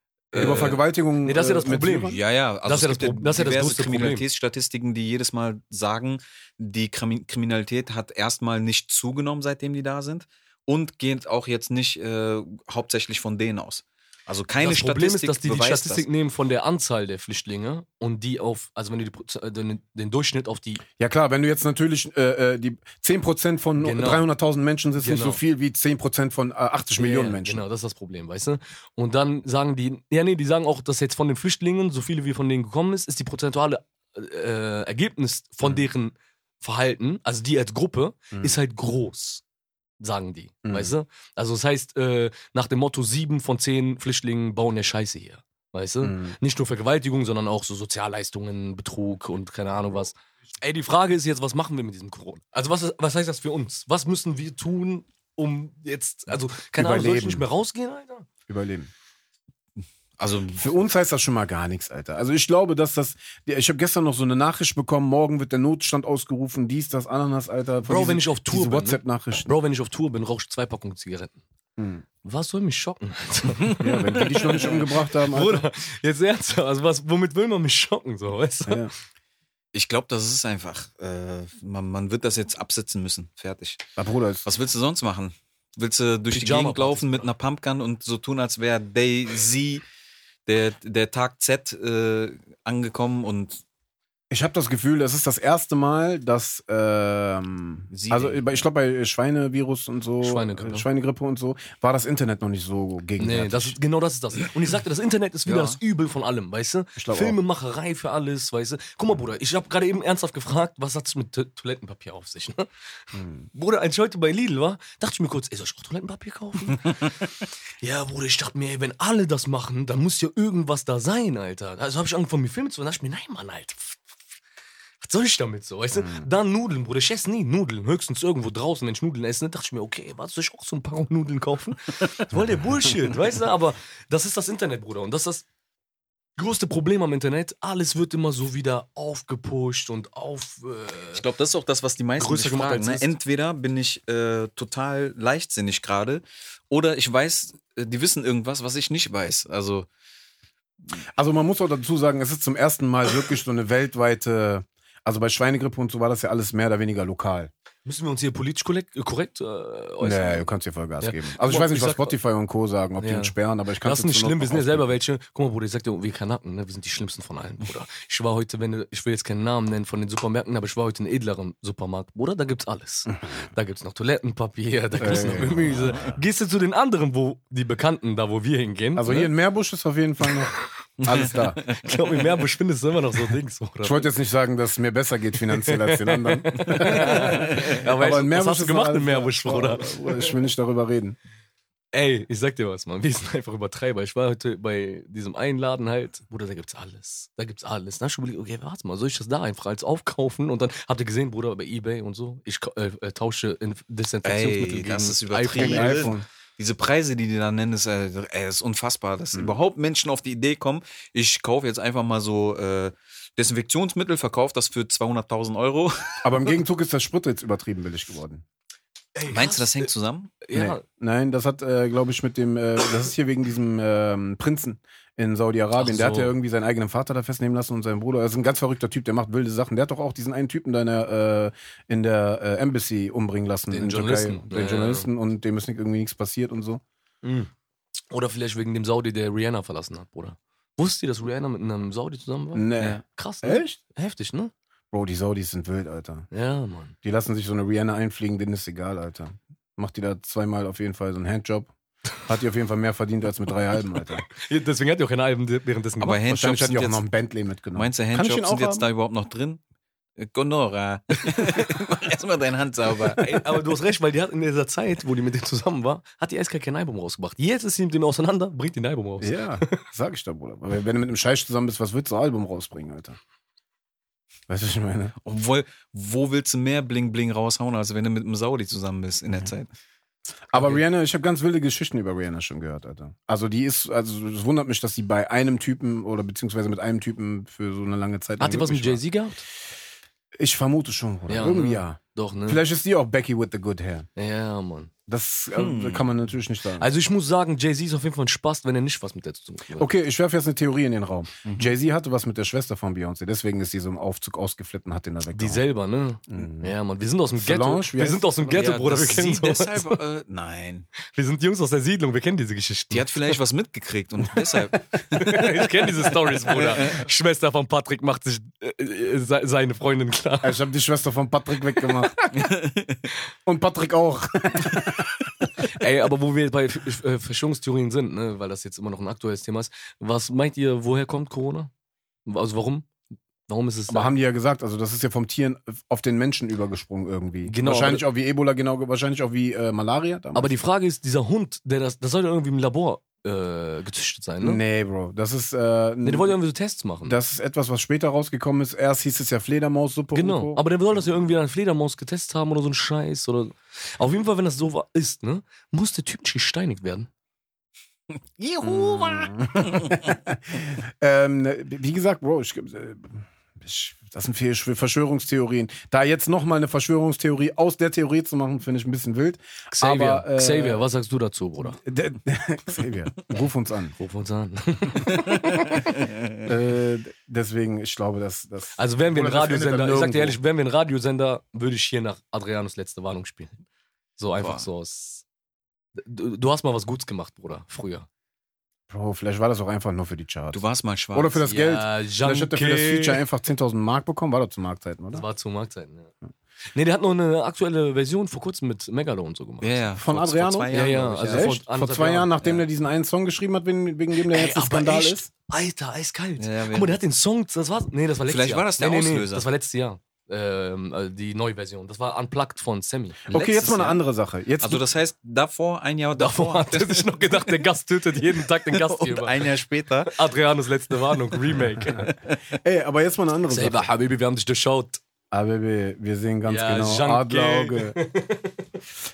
Über Vergewaltigung. nee, das ist ja das äh, mit Problem. Ja, ja, also Das ist ja das Pro- das ist ja das größte Problem. Kriminalitätsstatistiken, die jedes Mal sagen, die Krimi Kriminalität hat erstmal nicht zugenommen, seitdem die da sind und geht auch jetzt nicht äh, hauptsächlich von denen aus. Also keine das Problem Statistik ist, dass die die Statistik das. nehmen von der Anzahl der Flüchtlinge und die auf, also wenn du die, äh, den, den Durchschnitt auf die, Ja klar, wenn du jetzt natürlich äh, äh, die 10% von Genau. 300.000 Menschen sind, ist nicht Genau. so viel wie 10% von äh, 80 Millionen Ja, Menschen. Genau, das ist das Problem, weißt du? Und dann sagen die, ja nee, die sagen auch, dass jetzt von den Flüchtlingen, so viele wie von denen gekommen ist, ist die prozentuale äh, Ergebnis von Mhm. deren Verhalten, also die als Gruppe, Mhm. ist halt groß, sagen die, Mhm. weißt du? Also das heißt, äh, nach dem Motto, sieben von zehn Flüchtlingen bauen ja Scheiße hier, weißt du? Mhm. Nicht nur Vergewaltigung, sondern auch so Sozialleistungen, Betrug und keine Ahnung was. Ey, die Frage ist jetzt, was machen wir mit diesem Corona? Also was, was heißt das für uns? Was müssen wir tun, um jetzt, also keine Ahnung, soll ich Überleben. nicht mehr rausgehen, Alter? Überleben. Also Für uns heißt das schon mal gar nichts, Alter. Also ich glaube, dass das. Ich habe gestern noch so eine Nachricht bekommen, morgen wird der Notstand ausgerufen, dies, das, Ananas, Alter. Bro, diesen- wenn ich auf Tour bin, ne? WhatsApp-Nachrichten. Bro, wenn ich auf Tour bin, rauche ich zwei Packungen Zigaretten. Hm. Was soll mich schocken, Alter? Ja, wenn die dich noch nicht umgebracht haben, Alter. Bruder, jetzt ernsthaft, also was, womit will man mich schocken, so, weißt du? Ja. ich glaube, das ist einfach, äh, man, man wird das jetzt absetzen müssen. Fertig. Na, Bruder, Was willst du sonst machen? Willst du durch die Pyjama-Partys, Gegend laufen mit einer Pumpgun und so tun, als wäre Day-Z der, der Tag Z äh, angekommen und ich habe das Gefühl, das ist das erste Mal, dass. Ähm, Sie- also ich glaube, bei Schweinevirus und so. Schweinegrippe. Schweinegrippe und so, war das Internet noch nicht so Nee, gegenwärtig. das ist, genau das ist das. Und ich sagte, das Internet ist wieder Ja. das Übel von allem, weißt du? Filmemacherei für alles, weißt du? Guck mal, Bruder, ich habe gerade eben ernsthaft gefragt, was hat's mit To- Toilettenpapier auf sich, ne? Hm. Bruder, als ich heute bei Lidl war, dachte ich mir kurz, ey, soll ich auch Toilettenpapier kaufen? ja, Bruder, ich dachte mir, ey, wenn alle das machen, dann muss ja irgendwas da sein, Alter. Also habe ich angefangen, mir Filme zu machen. dachte ich mir, nein, Mann, Alter. Was soll ich damit so, weißt du? Dann Nudeln, Bruder. Ich esse nie Nudeln. Höchstens irgendwo draußen, wenn ich Nudeln esse, dachte ich mir, okay, was soll ich auch so ein paar Nudeln kaufen? Voll der Bullshit, weißt du? Aber das ist das Internet, Bruder. Und das ist das größte Problem am Internet. Alles wird immer so wieder aufgepusht und auf. Äh, Ich glaube, das ist auch das, was die meisten sich fragen. Ne? Entweder bin ich äh, total leichtsinnig gerade oder ich weiß, äh, die wissen irgendwas, was ich nicht weiß. Also Also man muss auch dazu sagen, es ist zum ersten Mal wirklich so eine weltweite. Also bei Schweinegrippe und so war das ja alles mehr oder weniger lokal. müssen wir uns hier politisch korrekt, äh, korrekt äh, äußern? Nee, du kannst dir voll Gas Ja. geben. Also ich weiß nicht, ich was Spotify und Co. sagen, ob die Ja. uns sperren, aber ich kann Das ist nicht schlimm, wir sind ja selber welche. Guck mal, Bruder, ich sag dir, wir Kanaken, ne? wir sind die schlimmsten von allen, Bruder. Ich war heute, wenn ich will jetzt keinen Namen nennen von den Supermärkten, aber ich war heute in einem edleren Supermarkt. Bruder, da gibt's alles. Da gibt's noch Toilettenpapier, da gibt's noch Ey. Gemüse. Gehst du zu den anderen, wo die Bekannten, da wo wir hingehen? Also hier in Meerbusch ist auf jeden Fall noch alles da. ich glaube, in Meerbusch findest du immer noch so Dings, Bruder. Ich wollte jetzt nicht sagen, dass es mir besser geht finanziell als den anderen. aber, Aber in Meerbusch was hast du gemacht in Meerbusch. Bruder? Ich will nicht darüber reden. Ey, ich sag dir was, Mann. Wir sind einfach Übertreiber. Ich war heute bei diesem einen Laden halt, Bruder, da gibt's alles. Da gibt's alles. Dann hab ich überlegt, okay, warte mal, soll ich das da einfach als aufkaufen? Und dann habt ihr gesehen, Bruder, bei Ebay und so, ich äh, äh, tausche in Desinfektionsmittel Ey, gegen das ist übertrieben. iPhone. iPhone. Diese Preise, die die da nennen, ist, äh, ey, ist unfassbar, dass überhaupt Menschen auf die Idee kommen, ich kaufe jetzt einfach mal so äh, Desinfektionsmittel, verkaufe das für 200.000 Euro. Aber im Gegenzug ist das Sprit jetzt übertrieben billig geworden. Ey, Meinst du, das hängt zusammen? äh, Ja, Nee. Nein, das hat, äh, glaube ich, mit dem, äh, das ist hier wegen diesem ähm, Prinzen in Saudi-Arabien. Ach Der hat so. ja irgendwie seinen eigenen Vater da festnehmen lassen und seinen Bruder. Das ist ein ganz verrückter Typ, der macht wilde Sachen. Der hat doch auch diesen einen Typen da in der, äh, in der äh, Embassy umbringen lassen. Den in Journalisten. Türkei. Den Ja, Journalisten und dem ist nicht, irgendwie nichts passiert und so. Mhm. Oder vielleicht wegen dem Saudi, der Rihanna verlassen hat, Bruder. Wusstet ihr, dass Rihanna mit einem Saudi zusammen war? Nee. Ja. Krass, ne? Echt? Heftig, ne? Bro, die Saudis sind wild, Alter. Ja, Mann. Die lassen sich so eine Rihanna einfliegen, denen ist egal, Alter. Macht die da zweimal auf jeden Fall so einen Handjob. Hat die auf jeden Fall mehr verdient als mit drei halben, Alter. Deswegen hat er auch keine Alben währenddessen Aber gemacht. Handjobs Wahrscheinlich hat sind die auch jetzt, noch einen Bentley mitgenommen. meinst du, Handjobs sind jetzt haben? da überhaupt noch drin? Äh, Gonora. Mach erstmal deine Hand sauber. Ey, aber du hast recht, weil die hat in dieser Zeit, wo die mit dem zusammen war, hat die eiskalt kein Album rausgebracht. Jetzt ist sie mit dem auseinander, bringt die ein Album raus. Ja, sag ich da, Bruder. Aber wenn du mit einem Scheiß zusammen bist, was willst du ein Album rausbringen, Alter? Weißt du, was ich meine? Obwohl, wo willst du mehr Bling Bling raushauen, als wenn du mit einem Saudi zusammen bist in der Zeit? Aber Okay. Rihanna, ich habe ganz wilde Geschichten über Rihanna schon gehört, Alter. Also die ist, also es wundert mich, dass sie bei einem Typen oder beziehungsweise mit einem Typen für so eine lange Zeit. Hat die was mit Jay-Z gehabt? Ich vermute schon, Bruder. Ja, Irgendwie ne? ja. Doch, ne? Vielleicht ist die auch Becky with the good hair. Ja, Mann. Das äh, Hm. kann man natürlich nicht sagen. Also ich muss sagen, Jay-Z ist auf jeden Fall ein Spaß, wenn er nicht was mit der zu tun hat. Okay, ich werfe jetzt eine Theorie in den Raum. Mhm. Jay-Z hatte was mit der Schwester von Beyoncé, deswegen ist sie so im Aufzug ausgeflippt und hat den da Die weggehauen. selber, ne? Mhm. Ja, Mann, wir sind aus dem Solange, Ghetto. Wir sind aus dem Ghetto, Ja, Bruder, wir kennen sie sowas. deshalb, äh, nein. Wir sind Jungs aus der Siedlung, wir kennen diese Geschichten. Die hat vielleicht was mitgekriegt und deshalb. ich kenne diese Stories, Bruder. Schwester von Patrick macht sich äh, äh, se- seine Freundin klar. Ich habe die Schwester von Patrick weggemacht. und Patrick auch. Ey, aber wo wir bei äh, Verschwörungstheorien sind, ne, weil das jetzt immer noch ein aktuelles Thema ist, was meint ihr, woher kommt Corona? Also warum? Warum ist es Aber da? haben die ja gesagt, also das ist ja vom Tieren auf den Menschen übergesprungen irgendwie. Genau, Wahrscheinlich auch wie Ebola, genau, wahrscheinlich auch wie äh, Malaria. damals. Aber die Frage ist, dieser Hund, der das, das soll ja irgendwie im Labor äh, gezüchtet sein, ne? Nee, Bro. Das ist, äh, Nee, der wollte irgendwie so Tests machen. das ist etwas, was später rausgekommen ist. Erst hieß es ja Fledermaussuppe. Genau, aber der soll das ja irgendwie an Fledermaus getestet haben oder so ein Scheiß oder. Auf jeden Fall, wenn das so ist, ne, muss der Typ nicht gesteinigt werden. Jehova! ähm, wie gesagt, Bro, ich, äh, ich, das sind viele Schw- Verschwörungstheorien. Da jetzt nochmal eine Verschwörungstheorie aus der Theorie zu machen, finde ich ein bisschen wild. Xavier, Aber, äh, Xavier, was sagst du dazu, Bruder? Der- Xavier, ruf uns an. Ruf uns an. Äh, deswegen, ich glaube, dass das. Also wären wir ein Radiosender, ich sag dir ehrlich, wären wir ein Radiosender, würde ich hier nach Adrianus letzte Warnung spielen. So einfach Boah. so aus. Du, du hast mal was Gutes gemacht, Bruder, früher. Bro, vielleicht war das auch einfach nur für die Charts. Du warst mal schwarz. Oder für das Geld. Ja, Vielleicht hat er für das. Feature einfach 10.000 Mark bekommen. War doch zu Marktzeiten, oder? Das war zu Marktzeiten, ja. Nee, der hat noch eine aktuelle Version vor kurzem mit Megalo und so gemacht. Ja, ja. Von vor- Adriano? Vor zwei Ja, Jahren, ja, ich, also ja. vor- Echt? Vor zwei Jahren, Jahren, nachdem ja. er diesen einen Song geschrieben hat, wegen, wegen dem der Ey, jetzt ein Skandal echt? ist. Alter, eiskalt. Ja, ja, Guck mal, der hat den Song, das war, nee, das war letztes Vielleicht Jahr. war das der nee, nee, Auslöser. Nee, das war letztes Jahr. Ähm, also die Neuversion. Das war Unplugged von Sammy. Okay, jetzt mal eine Jahr. andere Sache. Jetzt, Also das heißt, davor, ein Jahr Davor davor, hat er sich noch gedacht, der Gast tötet jeden Tag den und Gastgeber. ein Jahr später. Adrianus letzte Warnung, Remake. ey, aber jetzt mal eine andere Selber, Sache. Habibi, wir haben dich durchschaut. Aber wir, wir sehen ganz Ja, genau. Adlerauge.